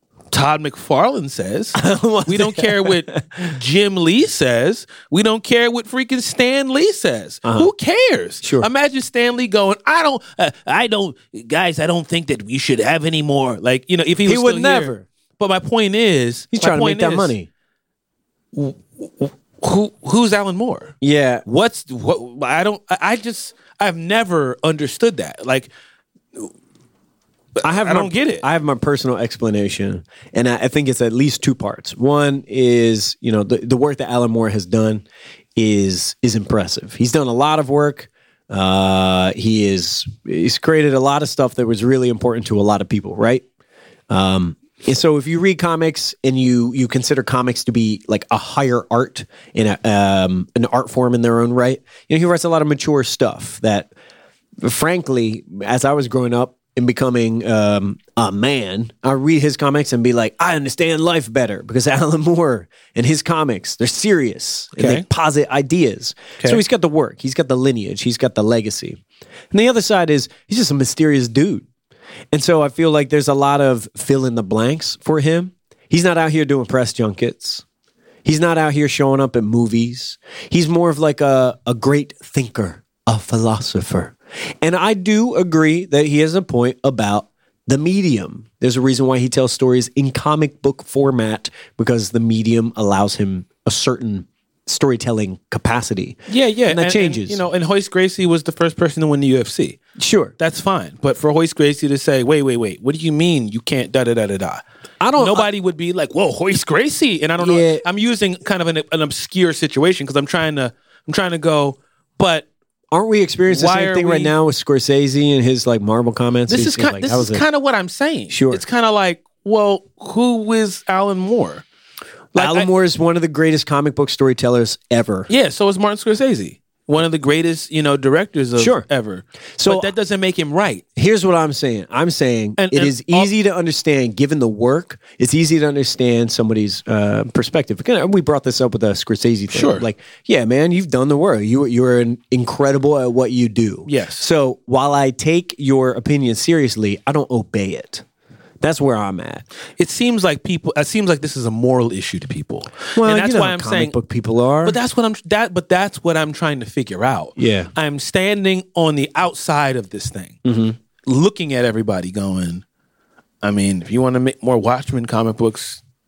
Todd McFarlane says. we don't care what Jim Lee says. We don't care what freaking Stan Lee says. Who cares? Uh-huh. Sure. Imagine Stan Lee going, "I don't, uh, I don't, guys, I don't think that we should have any more." Like you know, if he, He was would still here. never. But my point is, He's my trying to point make that is, money. Who who's Alan Moore? Yeah. what's what i don't i I just i've never understood that like I have. I my- don't get it. I have my personal explanation, and I, I think it's at least two parts. One is you know the, the work that Alan Moore has done is is impressive. He's done a lot of work. Uh, he is he's created a lot of stuff that was really important to a lot of people, right? Um, And so, if you read comics and you you consider comics to be like a higher art in a um, an art form in their own right, you know he writes a lot of mature stuff that, frankly, as I was growing up and becoming um, a man, I read his comics and be like, I understand life better because Alan Moore and his comics they're serious and Okay. they posit ideas. So he's got the work, he's got the lineage, he's got the legacy, and the other side is he's just a mysterious dude. And so I feel like there's a lot of fill in the blanks for him. He's not out here doing press junkets. He's not out here showing up at movies. He's more of like a, a great thinker, a philosopher. And I do agree that he has a point about the medium. There's a reason why he tells stories in comic book format because the medium allows him a certain storytelling capacity. And that changes. you know and hoist gracie was the first person to win the ufc sure. that's fine but for hoist gracie to say wait wait wait what do you mean you can't da da da da da I don't- nobody would be like whoa hoist gracie and i don't Yeah. know i'm using kind of an, an obscure situation because i'm trying to i'm trying to go but Aren't we experiencing the Why same are thing right we- now with Scorsese and his like Marvel comments? this He's is just kind like, this "That is was a- kind of what i'm saying Sure. it's kind of like well who is alan moore Like, Alan I- Moore is one of the greatest comic book storytellers ever. Yeah, so is Martin Scorsese, one of the greatest you know directors of Sure. ever. So- So but that doesn't make him right. Here's what I'm saying. I'm saying it And- is and al- easy to understand, given the work. It's easy to understand somebody's uh, perspective. Again, We brought this up with the Scorsese thing. Sure. Like, yeah, man, you've done the work. You you're an- incredible at what you do. Yes. So while I take your opinion seriously, I don't obey it. That's where I'm at. It seems like people. It seems like this is a moral issue to people. Well, and that's you know why how I'm comic saying. book people are. But that's what I'm that. But that's what I'm trying to figure out. Yeah. Mm-hmm. I'm standing on the outside of this thing, looking at everybody going. I mean, if you want to make more Watchmen comic books,